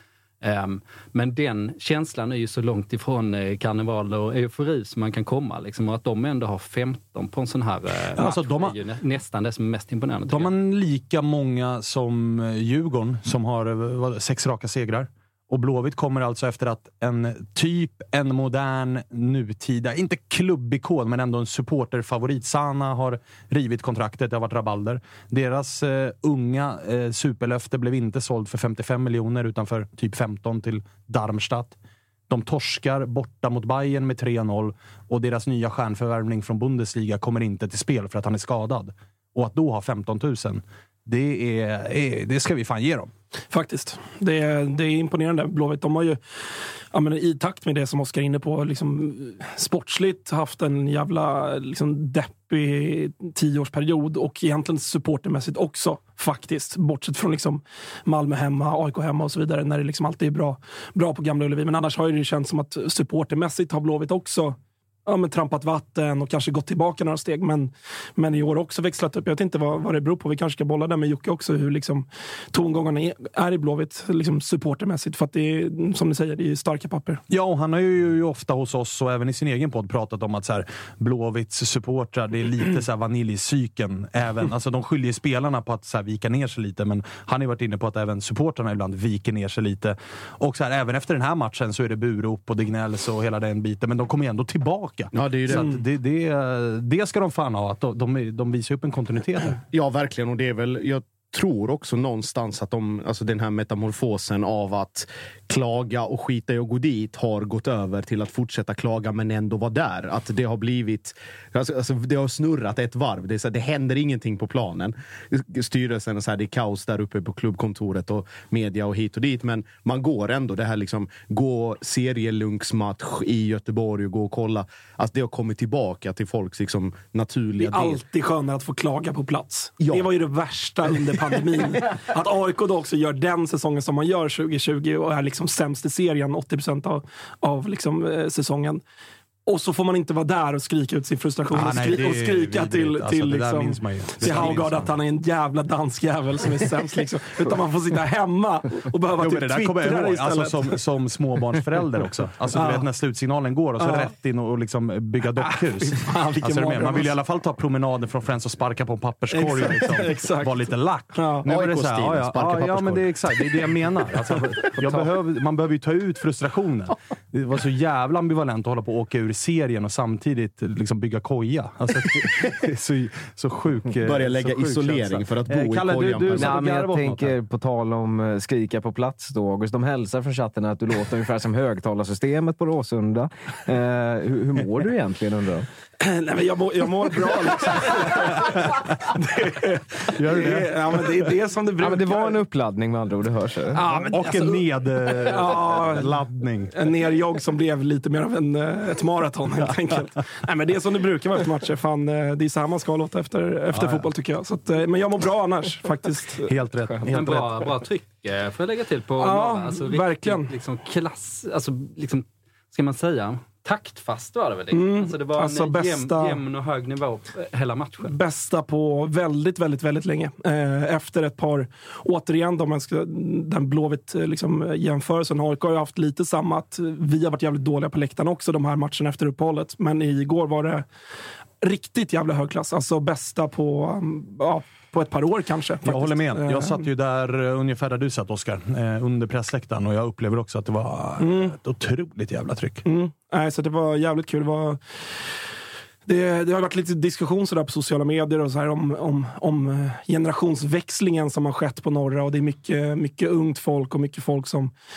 Um, men den känslan är ju så långt ifrån eh, karneval och eufori som man kan komma. Liksom, och att de ändå har 15 på en sån här eh, match alltså, de har, är ju nä nästan det som är mest imponerande. De har lika många som eh, Djurgården som har sex raka segrar. Och Blåvitt kommer alltså efter att en typ, en modern, nutida, inte klubbikon, men ändå en supporterfavorit. Sana har rivit kontraktet, det har varit rabalder. Deras eh, unga eh, superlöfte blev inte såld för 55 miljoner, utan för typ 15 till Darmstadt. De torskar borta mot Bayern med 3-0 och deras nya stjärnförvärvning från Bundesliga kommer inte till spel för att han är skadad. Och att då ha 15 000, det, är, eh, det ska vi fan ge dem. Faktiskt. Det är, det är imponerande. Blåvitt, de har ju ja, men i takt med det som Oskar är inne på, liksom, sportsligt haft en jävla liksom, deppig tioårsperiod och egentligen supportermässigt också faktiskt. Bortsett från liksom, Malmö hemma, AIK hemma och så vidare när det liksom alltid är bra, bra på Gamla Ullevi. Men annars har det känts som att supportermässigt har Blåvitt också ja, men trampat vatten och kanske gått tillbaka några steg. Men, men i år också växlat upp. Jag vet inte vad, vad det beror på. Vi kanske ska bolla där med Jocke också. Hur liksom, tongångarna är, är i Blåvitt liksom supportermässigt. För att det är, som ni säger, det är starka papper. Ja, och han har ju ofta hos oss och även i sin egen podd pratat om att så här, Blåvitts supportrar, det är lite så här vaniljcykeln. Även, alltså, de skyller spelarna på att så här, vika ner sig lite, men han har varit inne på att även supportrarna ibland viker ner sig lite. Och så här, även efter den här matchen så är det burop och det gnälls och hela den biten, men de kommer ändå tillbaka tillbaka. Ja, det, är det. Så det, det, det ska de fan ha, att de, de, de visar upp en kontinuitet. Ja, verkligen. Och det är väl, jag tror också någonstans att de, alltså den här metamorfosen av att klaga och skita i att gå dit har gått över till att fortsätta klaga men ändå vara där. Att det har blivit... Alltså, alltså det har snurrat ett varv. Det, är så här, det händer ingenting på planen. Styrelsen, så här, det är kaos där uppe på klubbkontoret och media och hit och dit. Men man går ändå. Det här liksom, gå serielunksmatch i Göteborg och gå och kolla. Alltså, det har kommit tillbaka till folks liksom, naturliga Det är alltid skönare att få klaga på plats. Ja. Det var ju det värsta under pandemin. att AIK då också gör den säsongen som man gör 2020 och är liksom sämst i serien 80 procent av, av liksom, eh, säsongen. Och så får man inte vara där och skrika ut sin frustration ah, och, skri nej, och, skrika till, alltså, till, liksom, till Haugard att han är en jävla dansk jävel som är sämst. Liksom. Utan man får sitta hemma och behöva jo, typ det twittra ihåg, alltså, som, som småbarnsförälder också. Alltså, ah. du vet när slutsignalen går och så ah. rätt in och, och liksom bygga dockhus. Ah, alltså, man vill i alla fall ta promenaden från Friends och sparka på en papperskorg och liksom, vara lite lack. Ja. Nu är det så här, ja, ja, ja, men det är exakt det, är det jag menar. Alltså, jag behöver, man behöver ju ta ut frustrationen. Det var så jävla ambivalent att hålla på och åka ur serien och samtidigt liksom bygga koja. Alltså, det är så, så sjuk Börja lägga sjuk isolering känsla. för att bo eh, Kalle, i kojan. Du, du, Nej, men jag tänker på tal om uh, skrika på plats då, August. De hälsar från chatten att du låter ungefär som högtalarsystemet på Råsunda. Uh, hur, hur mår du egentligen undrar Nej, men jag, mår, jag mår bra. Liksom. det, Gör det? Ja, men det är det som det brukar. Ja, men det var en uppladdning med andra ord, det hörs. Ja, men, och alltså, en nedladdning. en nerjogg som blev lite mer av en, ett maraton helt enkelt. Nej, men det är som det brukar vara efter matcher. Fan, det är så här man ska låta efter, efter ja, fotboll tycker jag. Så att, men jag mår bra annars faktiskt. Helt rätt. Helt bra, rätt. bra tryck får jag lägga till på Ja, alltså, verkligen. Liksom klass, alltså, liksom, ska man säga? Taktfast var det väl? Mm. Alltså det var alltså en bästa, jämn, och hög nivå hela matchen. Bästa på väldigt, väldigt, väldigt länge. Eh, efter ett par, återigen, ska, den Blåvitt eh, liksom, jämförelsen. AIK har ju haft lite samma, att vi har varit jävligt dåliga på läktaren också de här matcherna efter uppehållet. Men igår var det riktigt jävla hög klass. Alltså bästa på, um, ja, på ett par år kanske. Faktiskt. Jag håller med. Jag satt ju där eh, ungefär där du satt Oskar, eh, under pressläktaren och jag upplever också att det var mm. ett otroligt jävla tryck. Mm. Nej, så det var jävligt kul. Det var det, det, har varit lite diskussion sådär på sociala medier och så här om, om, om, eh, generationsväxlingen som har skett på norra. Och det är mycket, mycket ungt folk och mycket folk som,